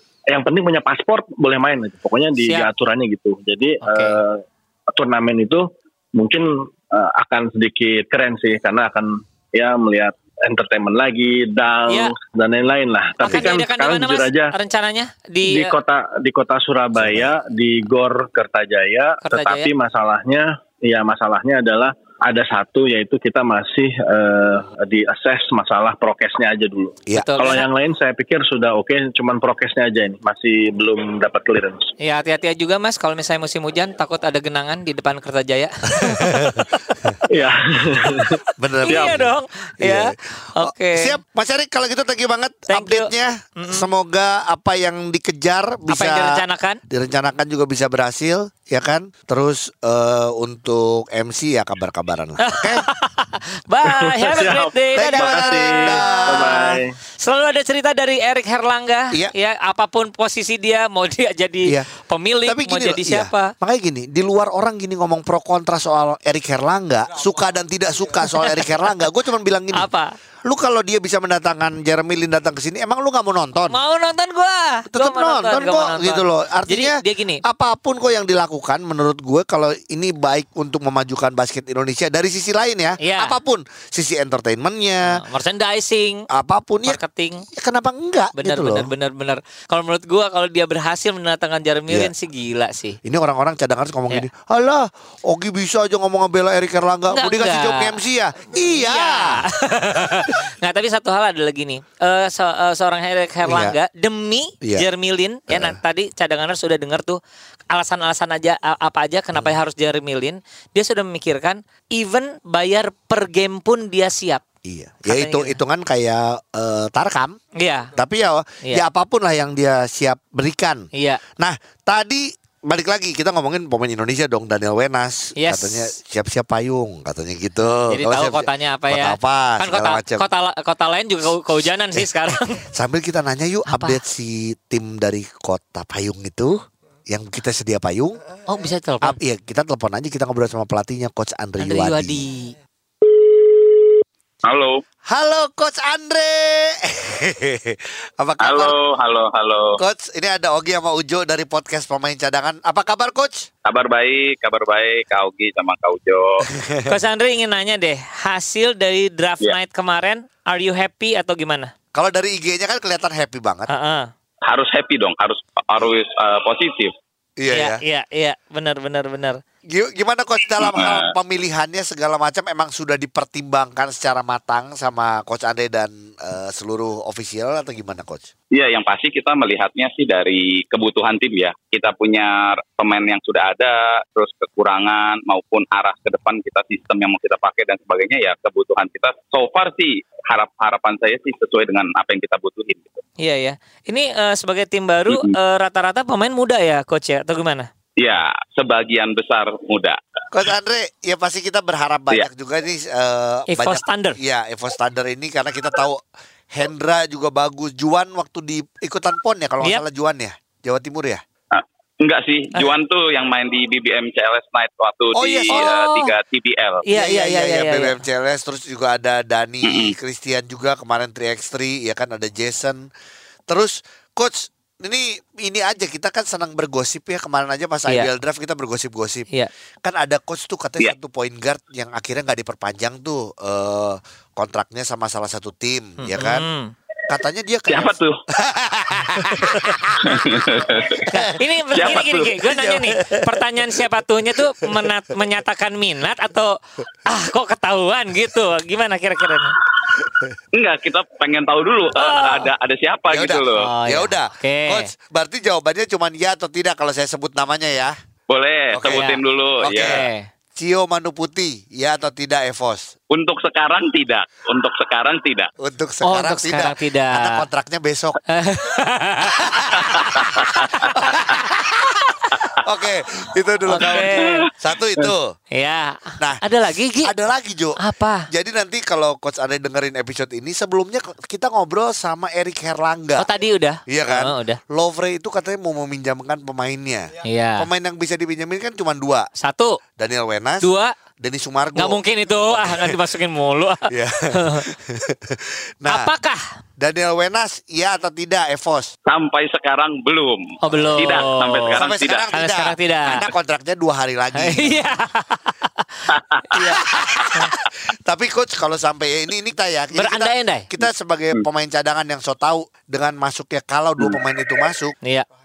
yang penting punya paspor boleh main. Pokoknya di, Siap. di aturannya gitu. Jadi Oke. eh, turnamen itu mungkin eh, akan sedikit keren sih karena akan ya melihat entertainment lagi, dance Iya. dan lain-lain lah. Akan Tapi diadakan kan di sekarang mana, jujur Mas? iya. aja Rencananya di di, kota di kota Surabaya di Gor Kertajaya, Kertajaya. tetapi masalahnya ya masalahnya adalah ada satu yaitu kita masih eh, di assess masalah prokesnya aja dulu. Iya. eh, Betul. Kalau yang lain saya pikir sudah oke, cuman prokesnya aja ini masih belum dapat clearance. Ya hati-hati juga mas kalau misalnya musim hujan takut ada genangan di depan Kertajaya. Iya. Bener. iya dong. Ya. Iya. Oke. Siap, Mas Erik kalau gitu thank you banget Thank you. update-nya. Semoga apa yang dikejar bisa yang direncanakan? Direncanakan juga bisa berhasil, ya kan? Terus eh, untuk MC ya kabar-kabaran lah. Oke. Bye. Have a great day. Thank you, Dadah. Terima kasih. Bye bye. Selalu ada cerita dari Erik Herlangga. Iya. Ya apapun posisi dia mau dia jadi Iya. pemilik mau loh, jadi iya. siapa. Makanya gini, di luar orang gini ngomong pro kontra soal Erik Herlangga, suka dan tidak suka soal Erik Herlangga. Gue cuma bilang gini. Apa? Lu kalau dia bisa mendatangkan Jeremy Lin datang ke sini, emang lu nggak mau nonton? Mau nonton gua. tetap Gua mau nonton, gua kok mau nonton. gitu loh. Artinya Jadi dia gini. apapun kok yang dilakukan menurut gue kalau ini baik untuk memajukan basket Indonesia dari sisi lain ya, Iya. apapun sisi entertainmentnya, Oh, merchandising, apapun ya, marketing. ya kenapa enggak Bener, gitu loh. bener, bener, bener. Kalau menurut gua kalau dia berhasil mendatangkan Jeremy Iya. Lin sih gila sih. Ini orang-orang cadangan ngomong Iya. gini, alah Ogi bisa aja ngomong ngebela Erik Erlangga, mau Enggak, dikasih job enggak. MC ya? Iya. nah tapi satu hal ada lagi nih. Eh, se- eh, seorang Erik Herlangga demi Iya. Jeremy Lin. Ya nah, tadi cadanganers sudah dengar tuh alasan-alasan aja a- apa aja kenapa Iya. harus Jeremy Lin. Dia sudah memikirkan even bayar per game pun dia siap. Iya. Ya Katanya itu gitu. hitungan kayak eh, Tarkam, Iya. tapi ya Iya. ya apapun lah yang dia siap berikan. Iya. Nah, tadi balik lagi kita ngomongin pemain Indonesia dong Daniel Wenas Yes. katanya siap-siap payung katanya gitu. Jadi Kalau tahu siap-siap- kotanya apa ya. Kota apa? kan segala kota, macam. kota la- kota lain juga ke- kehujanan sih sekarang. Sambil kita nanya yuk Apa? update si tim dari kota payung itu yang kita sedia payung. Oh bisa Up, telepon. iya, ya kita telepon aja kita ngobrol sama pelatihnya coach Andre, Andri Yuwadi. Yuwadi. Halo, Halo Coach Andre. Apa kabar? halo, halo, halo. Coach, ini ada Ogi sama Ujo dari podcast pemain cadangan. Apa kabar Coach? Kabar baik, kabar baik, Kak Ogi sama Kak Ujo. Coach Andre ingin nanya deh, hasil dari draft Iya. night kemarin, are you happy atau gimana? Kalau dari IG-nya kan kelihatan happy banget. Heeh. harus happy dong, harus harus eh, positif. Iya iya, ya. iya, iya, benar, benar, benar. Gi- Gimana coach dalam hal Nah. pemilihannya segala macam emang sudah dipertimbangkan secara matang sama coach Andre dan eh, seluruh official atau gimana coach? Iya, yang pasti kita melihatnya sih dari kebutuhan tim ya. Kita punya pemain yang sudah ada, terus kekurangan maupun arah ke depan kita sistem yang mau kita pakai dan sebagainya ya kebutuhan kita. So far sih harap harapan saya sih sesuai dengan apa yang kita butuhin. Gitu. Iya, ya. Ini eh, sebagai tim baru Mm-mm. eh, rata-rata pemain muda ya, coach ya, atau gimana? Ya, sebagian besar muda. Coach Andre, ya pasti kita berharap banyak juga nih eh, Evo banyak Standard. Iya, Evo Standard ini karena kita tahu Hendra juga bagus. Juan waktu di ikutan PON ya kalau nggak Yap. salah Juan ya, Jawa Timur ya. Ah, Enggak sih, Juan tuh yang main di BBM CLS Night waktu Oh, di eh, yes. Oh. tiga TBL. Iya, iya, iya, iya, iya. BBM CLS terus juga ada Dani, Christian juga kemarin 3x3 ya kan ada Jason. Terus coach ini ini aja kita kan senang bergosip ya kemarin aja pas Iya. IBL draft kita bergosip-gosip. Iya. Kan ada coach tuh katanya Iya. satu point guard yang akhirnya nggak diperpanjang tuh eh, kontraknya sama salah satu tim Hmm. ya kan. Mm-mm. Katanya dia kayak Siapa tuh? Ini Siapa gini gini, tuh? gue nanya nih, pertanyaan siapa tuhnya tuh menat- menyatakan minat atau ah kok ketahuan gitu? Gimana kira-kira? nih? Enggak, kita pengen tahu dulu eh, ada ada siapa Ya gitu udah. loh. Oh, ya iya. udah. Oke. Coach, berarti jawabannya cuman ya atau tidak kalau saya sebut namanya ya. Boleh, Oke, sebutin dulu Oke. ya. Cio Manu Putih, ya atau tidak Evos? Untuk sekarang tidak, untuk sekarang tidak. Untuk sekarang, Oh, untuk sekarang tidak. Karena kontraknya besok. Oke, itu dulu Oke. kawan. Satu itu. Ya. Nah, ada lagi Gi? Ada lagi Jo. Apa? Jadi nanti kalau Coach Andre dengerin episode ini, sebelumnya kita ngobrol sama Erik Herlangga. Oh tadi udah. Iya kan? Oh, udah. Lovre itu katanya mau meminjamkan pemainnya. Iya. Pemain yang bisa dipinjamin kan cuma dua. Satu, Daniel Wenas, dua, Denis Sumargo. nggak mungkin itu ah nggak dimasukin mulu. ah. Iya. nah, Apakah? Daniel Wenas, ya atau tidak Evos? Sampai sekarang belum. Oh, belum. Tidak, sampai sekarang sampai sekarang tidak. Sampai tidak. sekarang tidak. Karena kontraknya dua hari lagi. Iya. Iya. Tapi coach kalau sampai ini ini kita ya. ini Berandai-andai. Kita, kita sebagai Hmm. pemain cadangan yang so tahu dengan masuknya kalau dua pemain itu masuk, Iya.